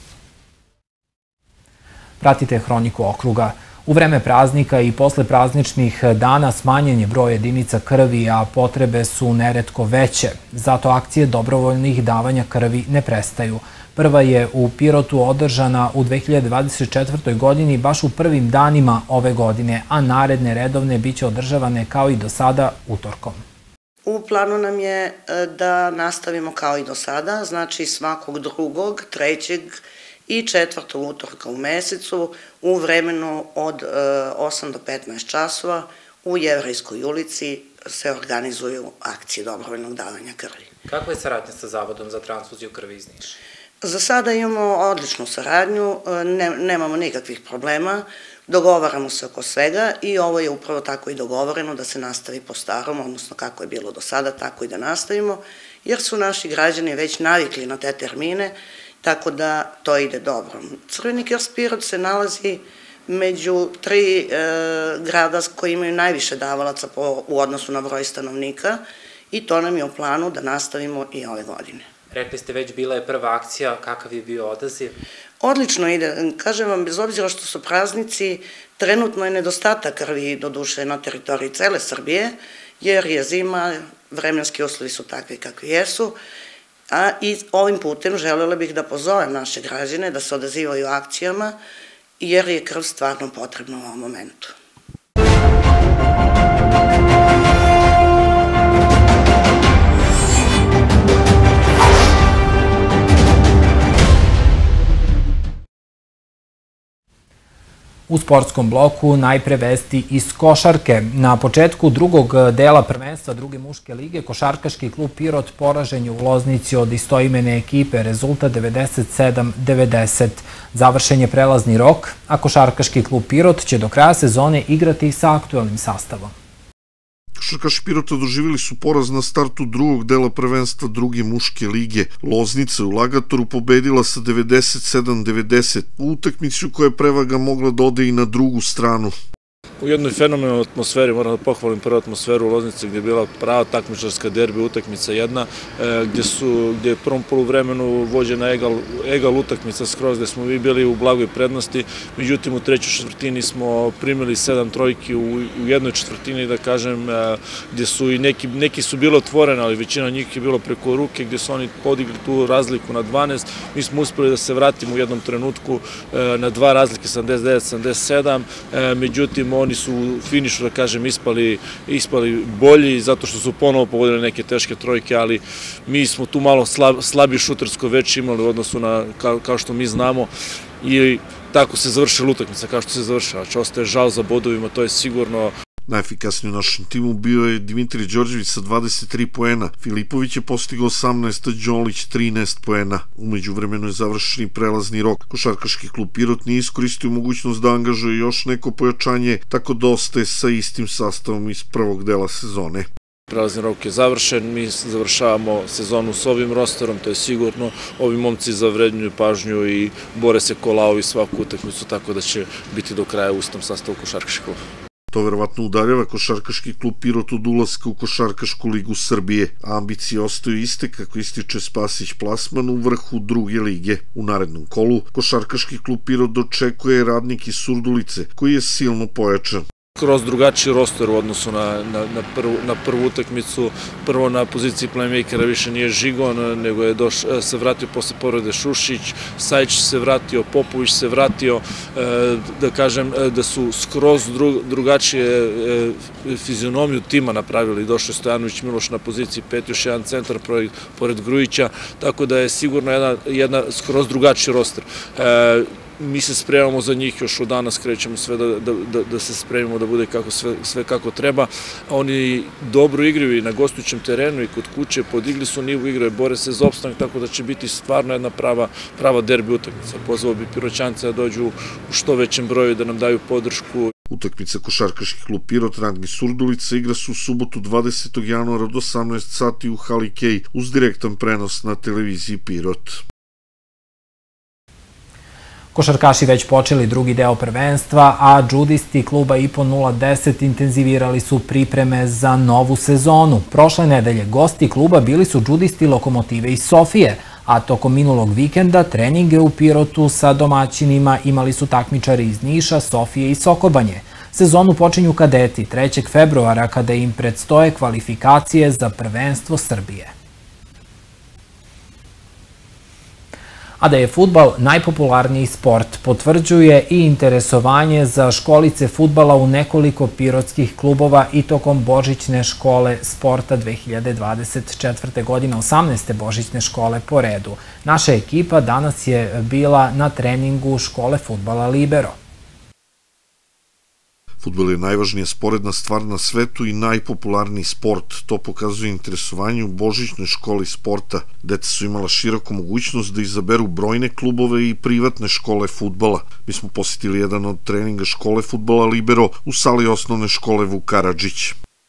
Pratite Hroniku okruga. U vreme praznika i posle prazničnih dana smanjen je broj jedinica krvi, a potrebe su neretko veće. Zato akcije dobrovoljnih davanja krvi ne prestaju. Prva je u Pirotu održana u 2024. godini baš u prvim danima ove godine, a naredne redovne biće održavane kao i do sada utorkom. U planu nam je e, da nastavimo kao i do sada, znači svakog drugog, trećeg, i četvrtog utorka u mesecu u vremenu od 8 e, do 15 časova u Jevrejskoj ulici se organizuju akcije dobrovoljnog davanja krvi. Kako je saradnja sa Zavodom za transfuziju krvi iz Niša? Za sada imamo odličnu saradnju, e, ne, nemamo nikakvih problema, dogovaramo se oko svega i ovo je upravo tako i dogovoreno da se nastavi po starom, odnosno kako je bilo do sada, tako i da nastavimo, jer su naši građani već navikli na te termine tako da to ide dobro. Crveni krst Pirot se nalazi među tri e, grada koji imaju najviše davalaca po, u odnosu na broj stanovnika i to nam je u planu da nastavimo i ove godine. Rekli ste već bila je prva akcija, kakav je bio odaziv? Odlično ide. Kažem vam, bez obzira što su praznici, trenutno je nedostatak krvi do duše na teritoriji cele Srbije, jer je zima, vremenski uslovi su takvi kakvi jesu A i ovim putem želela bih da pozovem naše građane da se odazivaju akcijama, jer je krv stvarno potrebna u ovom momentu. U sportskom bloku najpre vesti iz košarke. Na početku drugog dela prvenstva druge muške lige košarkaški klub Pirot poražen je u Loznici od istoimene ekipe, rezultat 97-90. Završen je prelazni rok, a košarkaški klub Pirot će do kraja sezone igrati sa aktuelnim sastavom. Košarkaši Pirota doživjeli su poraz na startu drugog dela prvenstva druge muške lige. Loznica u Lagatoru pobedila sa 97-90 u utakmicu koja je prevaga mogla da ode i na drugu stranu u jednoj fenomenalnoj atmosferi, moram da pohvalim prvu atmosferu u Loznici gde je bila prava takmičarska derbi utakmica jedna, e, gde su gde je prvom poluvremenu vođena egal, egal utakmica skroz, gde smo vi bili u blagoj prednosti, međutim u trećoj četvrtini smo primili sedam trojki u, u jednoj četvrtini, da kažem, e, gde su i neki, neki su bilo otvorene, ali većina njih je bilo preko ruke, gde su oni podigli tu razliku na 12, mi smo uspeli da se vratimo u jednom trenutku e, na dva razlike 79-77, međutim oni su u finišu, da kažem, ispali, ispali bolji zato što su ponovo pogodili neke teške trojke, ali mi smo tu malo slab, slabi šutersko već imali u odnosu na, kao, kao što mi znamo i tako se završila utakmica kao što se završila. Znači, ostaje žal za bodovima, to je sigurno Najefikasniji u našem timu bio je Dimitri Đorđević sa 23 poena, Filipović je postigao 18, Đolić 13 poena. Umeđu vremenu je završeni prelazni rok. Košarkaški klub Pirot nije iskoristio mogućnost da angažuje još neko pojačanje, tako da ostaje sa istim sastavom iz prvog dela sezone. Prelazni rok je završen, mi završavamo sezonu s ovim rosterom, to je sigurno, ovi momci zavrednjuju pažnju i bore se kolao i svaku utakmicu, tako da će biti do kraja u istom sastavu košarkaškog kluba. To verovatno udaljava košarkaški klub Pirot od ulaska u košarkašku ligu Srbije. Ambicije ostaju iste kako ističe Spasić Plasman u vrhu druge lige. U narednom kolu košarkaški klub Pirot dočekuje radnik iz Surdulice koji je silno pojačan kroz drugačiji roster u odnosu na, na, na, prvu, na prvu utakmicu. Prvo na poziciji playmakera više nije Žigon, nego je doš, e, se vratio posle povrede Šušić, Sajić se vratio, Popović se vratio, e, da kažem e, da su skroz dru, drugačije fizionomiju tima napravili. Došao Stojanović Miloš na poziciji pet, još jedan centar pored Grujića, tako da je sigurno jedna, jedna skroz drugačiji roster mi se spremamo za njih, još od danas krećemo sve da, da, da, da se spremimo da bude kako sve, sve kako treba. Oni dobro igraju i na gostujućem terenu i kod kuće, podigli su nivu igre, bore se za opstanak, tako da će biti stvarno jedna prava, prava derbi utakmica. Pozvao bi Piroćance da dođu u što većem broju da nam daju podršku. Utakmica košarkaški klub Pirot Rangni Surdulica igra se u subotu 20. januara od 18 sati u Hali Kej uz direktan prenos na televiziji Pirot. Košarkaši već počeli drugi deo prvenstva, a džudisti kluba IPO 010 intenzivirali su pripreme za novu sezonu. Prošle nedelje gosti kluba bili su džudisti Lokomotive iz Sofije, a tokom minulog vikenda treninge u Pirotu sa domaćinima imali su takmičari iz Niša, Sofije i Sokobanje. Sezonu počinju kadeti 3. februara kada im predstoje kvalifikacije za prvenstvo Srbije. A da je futbal najpopularniji sport potvrđuje i interesovanje za školice futbala u nekoliko pirotskih klubova i tokom Božićne škole sporta 2024. godine, 18. Božićne škole po redu. Naša ekipa danas je bila na treningu škole futbala Libero. Futbol je najvažnija sporedna stvar na svetu i najpopularniji sport. To pokazuje interesovanje u Božićnoj školi sporta. Deca su imala široko mogućnost da izaberu brojne klubove i privatne škole futbala. Mi smo posjetili jedan od treninga škole futbala Libero u sali osnovne škole Vukarađić.